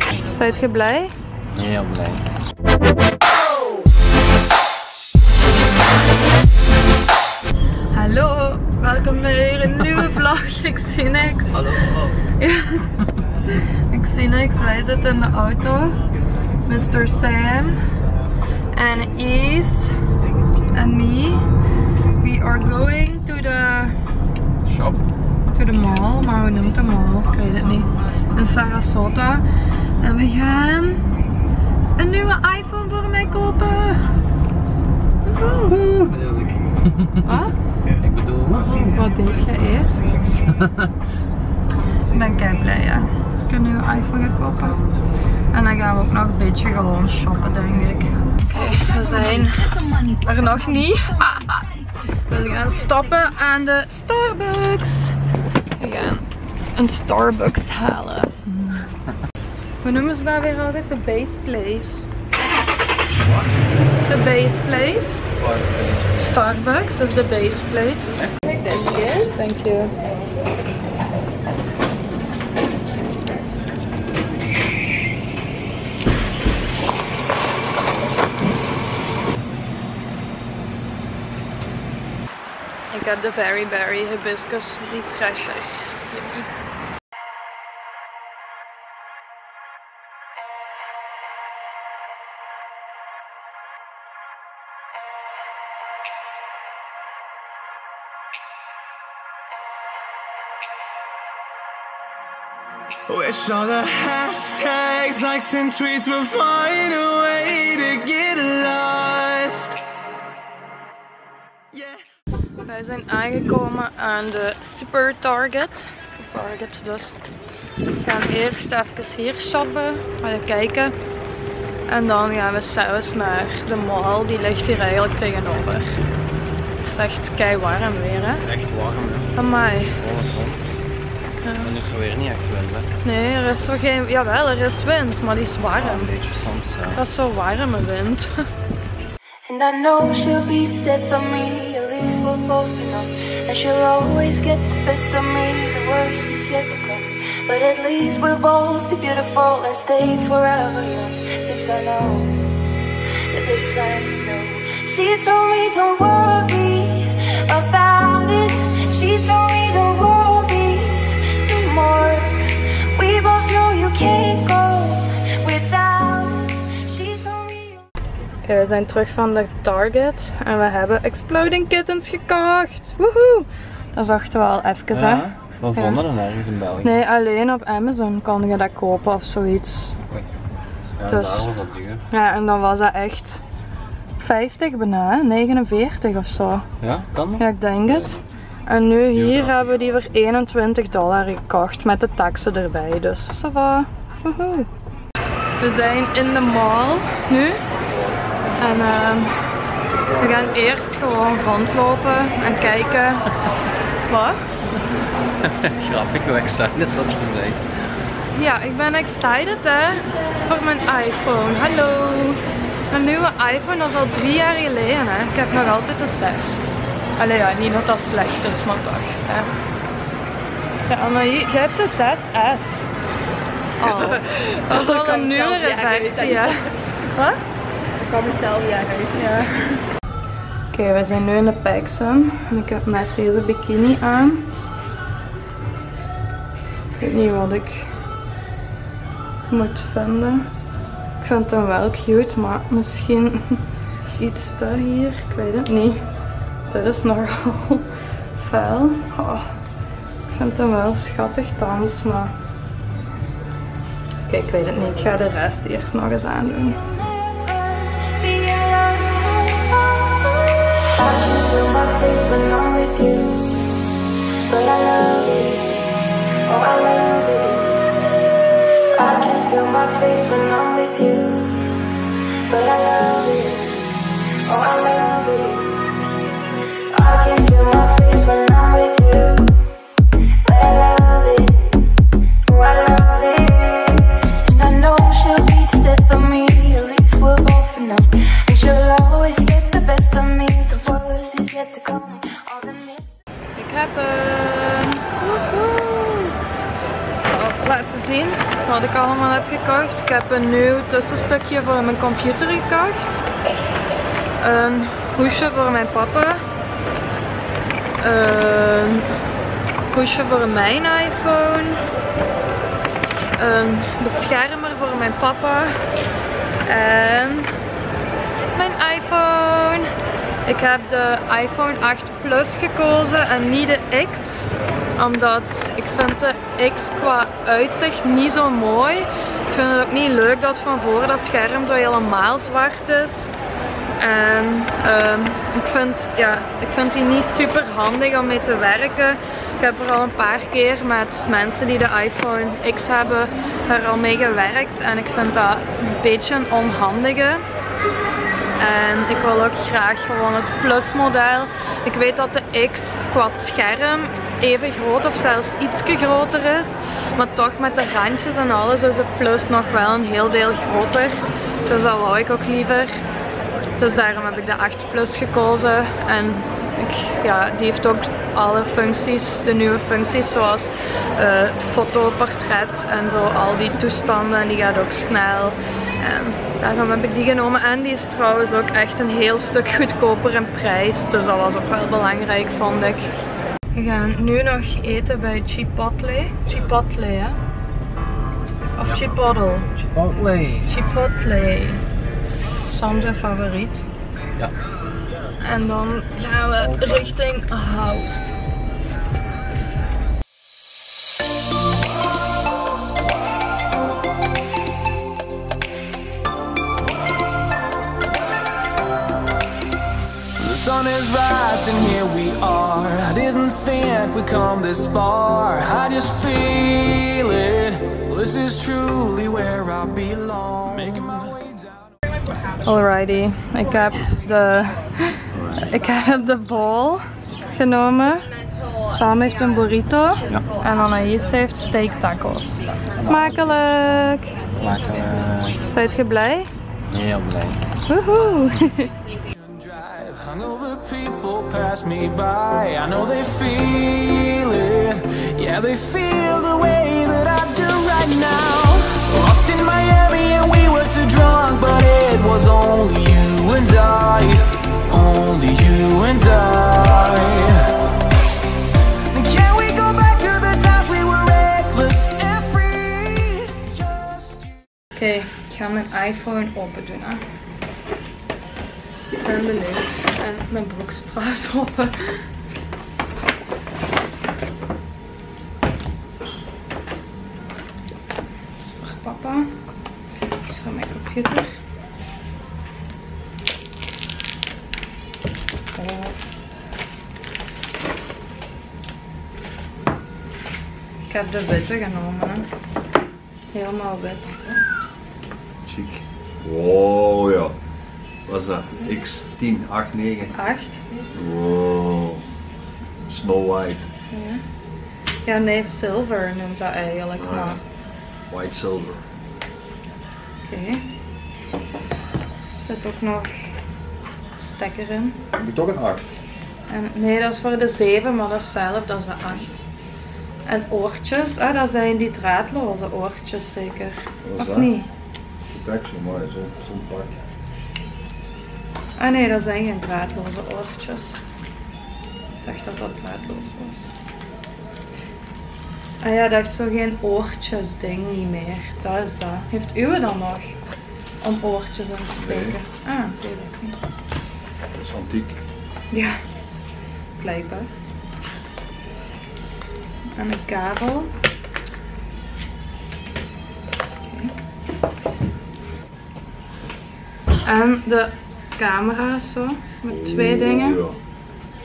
Zijt je blij? Heel blij. Hallo, welkom bij een nieuwe vlog. Ik zie niks. Hallo. Ik zie niks. Wij zitten in de auto. Mr. Sam and Is and me. We are going Shop. to the mall, maar we noemen de mall? Ik weet het niet. In Sarasota. En we gaan een nieuwe iPhone voor mij kopen. Woehoe. Bedoel ik. Wat? Ik bedoel. Wat deed je eerst? Ik ben kei blij, ja. Ik heb een nieuwe iPhone gaan kopen. En dan gaan we ook nog een beetje gewoon shoppen, denk ik. Oké, we zijn er nog niet. We gaan stoppen aan de Starbucks. We gaan een Starbucks halen. We noemen ze maar weer altijd de Base Place. De Base Place. Starbucks is de base place. Thank you. Ik heb de Very Berry Hibiscus Refresher. Wish all the hashtags, likes and tweets would find Wij zijn aangekomen aan de Super Target. Target dus. We gaan eerst even hier shoppen, gaan kijken. En dan gaan we zelfs naar de mall, die ligt hier eigenlijk tegenover. Het is echt kei warm weer hè. Het is echt warm, hè. Amai. Volle zon. En is er weer niet echt wind, hè. Nee, er is zo geen... Jawel, er is wind, maar die is Ja, warm. een beetje soms, ja. Dat is zo warme wind. And I know she'll be the death of me, we'll both be numb. And she'll always get the best of me, the worst is yet to come. But at least we'll both be beautiful and stay forever young. This I know, this I know. She told me don't worry about it. She told me Oké, we zijn terug van de Target en we hebben Exploding Kittens gekocht. Woehoe! Dat zochten we al even, hè? Ja, we vonden er nergens in België. Nee, alleen op Amazon kan je dat kopen of zoiets. Ja, dus- daar was dat duur. Ja, en dan was dat echt 50 bijna, hè? 49 of zo. Ja, kan nog? Ja, ik denk het. En nu hier hebben we die voor 21 dollar gekocht met de taxen erbij. Dus ça va. Woehoe. We zijn in de mall nu. En ehm, we gaan eerst gewoon rondlopen en kijken. Wat? Grappig hoe excited dat je zei. Ja, ik ben excited hè, voor mijn iPhone. Hallo. Mijn nieuwe iPhone dat is al drie jaar geleden hè. Ik heb nog altijd een 6. Allee ja, niet dat dat slecht is, maar toch. Hè. Ja, maar je, je hebt de 6S. Oh. Dat is al een nieuwere versie hè. Wat? Ik kwam hetzelfde jaar uit. Ja. Oké, we zijn nu in de Paxson en ik heb net deze bikini aan. Ik weet niet wat ik moet vinden. Ik vind hem wel cute, maar misschien iets te hier. Ik weet het niet. Dit is nogal vuil. Oh, ik vind hem wel schattig thans, maar... Kijk, ik weet het niet. Ik ga de rest eerst nog eens aandoen. But I love it. Oh, I can feel my face when I'm with you But I love it. Oh, I love it. All the myths. Ik heb hem. laten zien wat ik allemaal heb gekocht. Ik heb een nieuw tussenstukje voor mijn computer gekocht. Een hoesje voor mijn papa. Een hoesje voor mijn iPhone. Een beschermer voor mijn papa. En mijn iPhone. Ik heb de iPhone 8 Plus gekozen en niet de X. Omdat ik vind de X qua uitzicht niet zo mooi. Ik vind het ook niet leuk dat van voor dat scherm zo helemaal zwart is. En ehm, ik, vind, ja, ik vind die niet super handig om mee te werken. Ik heb er al een paar keer met mensen die de iPhone X hebben er al mee gewerkt. En ik vind dat een beetje een onhandige. En ik wil ook graag gewoon het Plus model. Ik weet dat de X qua scherm even groot of zelfs ietsje groter is. Maar toch met de randjes en alles is het Plus nog wel een heel deel groter. Dus dat wou ik ook liever. Dus daarom heb ik de 8 Plus gekozen. En ik, ja, die heeft ook alle functies, de nieuwe functies zoals uh, foto, portret en zo. Al die toestanden en die gaat ook snel. En daarom heb ik die genomen. En die is trouwens ook echt een heel stuk goedkoper in prijs. Dus dat was ook wel belangrijk vond ik. We gaan nu nog eten bij Chipotle. Chipotle hè? Of Chipotle? Chipotle. Chipotle. Sam zijn favoriet. Ja. En dan gaan we richting House. The sun is rising, here we are. I didn't think we'd come this far. I just feel it. This is truly where I belong. Making my way down. Alrighty, ik heb de, ik heb de bowl genomen. Sam heeft een burrito en Anaïs heeft steak tacos. Smakelijk! Smakelijk. Zijt je blij? Heel blij. Woehoe! Hungover people pass me by. I know they feel it. Yeah, they feel the way that I do right now. Lost in Miami and we were too drunk, but it was only you and I. Only you and I. Can we go back to the times we were reckless and free? Just ik ga mijn iPhone open doen. Ik ben benieuwd. En mijn broek is trouwens voor papa. Is voor mijn computer. Oh. Ik heb de witte genomen. Helemaal wit. Chic. Wow, ja. Wat is dat? X10, 8, 9. 8. Wow. Snow White. Ja. ja, nee, silver noemt dat eigenlijk. Ah. Maar White Silver. oké. Er zit ook nog stekker in. Heb je toch een 8? En, nee, dat is voor de 7, maar dat is hetzelfde als de 8. En oortjes, ah, dat zijn die draadloze oortjes zeker. Wat is Of dat? niet? Kijk zo mooi, zo'n zo'n pak. Ah nee, dat zijn geen draadloze oortjes. Ik dacht dat dat draadloos was. Ah ja, dat heeft zo geen oortjes ding niet meer. Dat is dat. Heeft u dan nog? Om oortjes in te steken? Ah, dat weet ik niet. Dat is antiek. Ja, blijkbaar. En een kabel. Oké. En de camera is zo, met twee dingen. Ja.